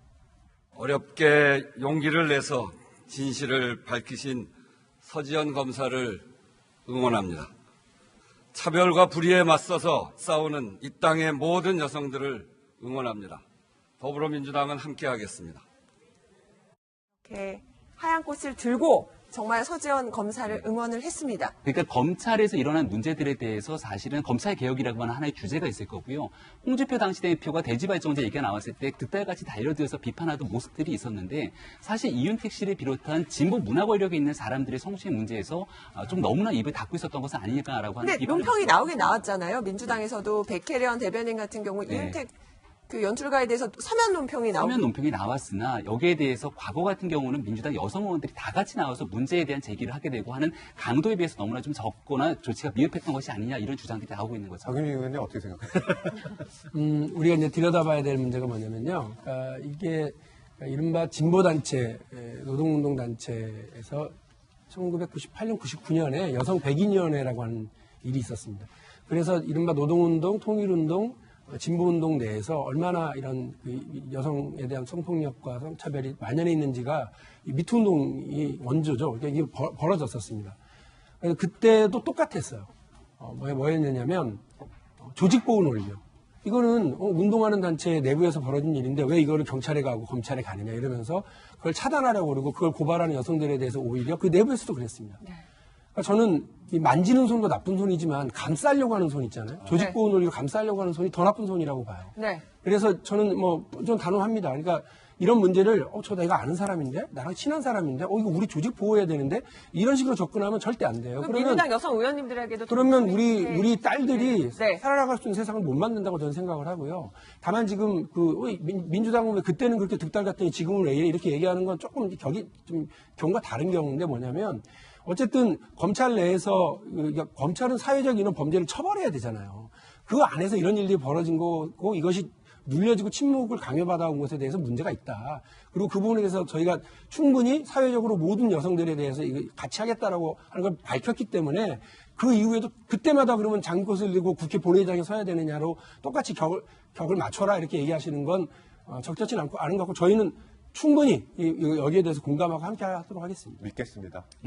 어렵게 용기를 내서 진실을 밝히신 서지현 검사를 응원합니다. 차별과 불의에 맞서서 싸우는 이 땅의 모든 여성들을 응원합니다. 더불어민주당은 함께하겠습니다. 이렇게 하얀 꽃을 들고 정말 서지현 검사를 응원을 했습니다. 그러니까 검찰에서 일어난 문제들에 대해서 사실은 검찰 개혁이라고 하는 하나의 주제가 있을 거고요. 홍준표 당시 대표가 대지발전제 얘기가 나왔을 때 득달같이 달려들어서 비판하던 모습들이 있었는데 사실 이윤택 씨를 비롯한 진보 문화 권력에 있는 사람들의 성추행 문제에서 아, 좀 너무나 입을 닫고 있었던 것은 아닐까라고 하는 근데 논평이 나오긴 나왔잖아요. 민주당에서도 백혜련 대변인 같은 경우 네. 이윤택 그 연출가에 대해서 서면 논평이 나오고 서면 논평이 나왔으나 여기에 대해서 과거 같은 경우는 민주당 여성 의원들이 다 같이 나와서 문제에 대한 제기를 하게 되고 하는 강도에 비해서 너무나 좀 적거나 조치가 미흡했던 것이 아니냐 이런 주장들이 나오고 있는 거죠. 박윤희 의원님 어떻게 생각하세요? 음, 우리가 이제 들여다봐야 될 문제가 뭐냐면요. 아, 이게 이른바 진보단체, 에, 노동운동단체에서 1998년, 99년에 여성 백인위원회라고 하는 일이 있었습니다. 그래서 이른바 노동운동, 통일운동, 어, 진보운동 내에서 얼마나 이런 그 여성에 대한 성폭력과 성차별이 만연해 있는지가 이 미투운동이 원조죠. 그러니까 이게 벌- 벌어졌었습니다. 그래서 그때도 똑같았어요. 어, 뭐, 뭐였냐면 어, 조직보호 논리요. 이거는 어, 운동하는 단체 내부에서 벌어진 일인데 왜 이거를 경찰에 가고 검찰에 가느냐 이러면서 그걸 차단하려고 그러고 그걸 고발하는 여성들에 대해서 오히려 그 내부에서도 그랬습니다. 그러니까 저는 이 만지는 손도 나쁜 손이지만 감싸려고 하는 손 있잖아요. 조직 보호 논리로 감싸려고 하는 손이 더 나쁜 손이라고 봐요. 네. 그래서 저는 뭐 좀 단호합니다. 그러니까 이런 문제를 어 저 내가 아는 사람인데 나랑 친한 사람인데 어 이거 우리 조직 보호해야 되는데 이런 식으로 접근하면 절대 안 돼요. 그 민주당 여성 의원님들에게도 그러면 좀 우리 네. 우리 딸들이 네. 살아나갈 수 있는 세상을 못 만든다고 저는 생각을 하고요. 다만 지금 그 어, 민- 민주당은 왜 그때는 그렇게 득달 같더니 지금은 왜 이래 이렇게 얘기하는 건 조금 격이 좀 경우가 다른 경우인데 뭐냐면 어쨌든 검찰 내에서 그, 그러니까 검찰은 사회적 이런 범죄를 처벌해야 되잖아요. 그 안에서 이런 일들이 벌어진 거고 이것이 눌려지고 침묵을 강요받아 온 것에 대해서 문제가 있다. 그리고 그 부분에 대해서 저희가 충분히 사회적으로 모든 여성들에 대해서 이거 같이 하겠다라고 하는 걸 밝혔기 때문에 그 이후에도 그때마다 그러면 장꽃을 들고 국회 본회의장에 서야 되느냐로 똑같이 격을, 격을 맞춰라 이렇게 얘기하시는 건 어, 적절치 않고 않은 것 같고 저희는 충분히 여기에 대해서 공감하고 함께 하도록 하겠습니다. 믿겠습니다.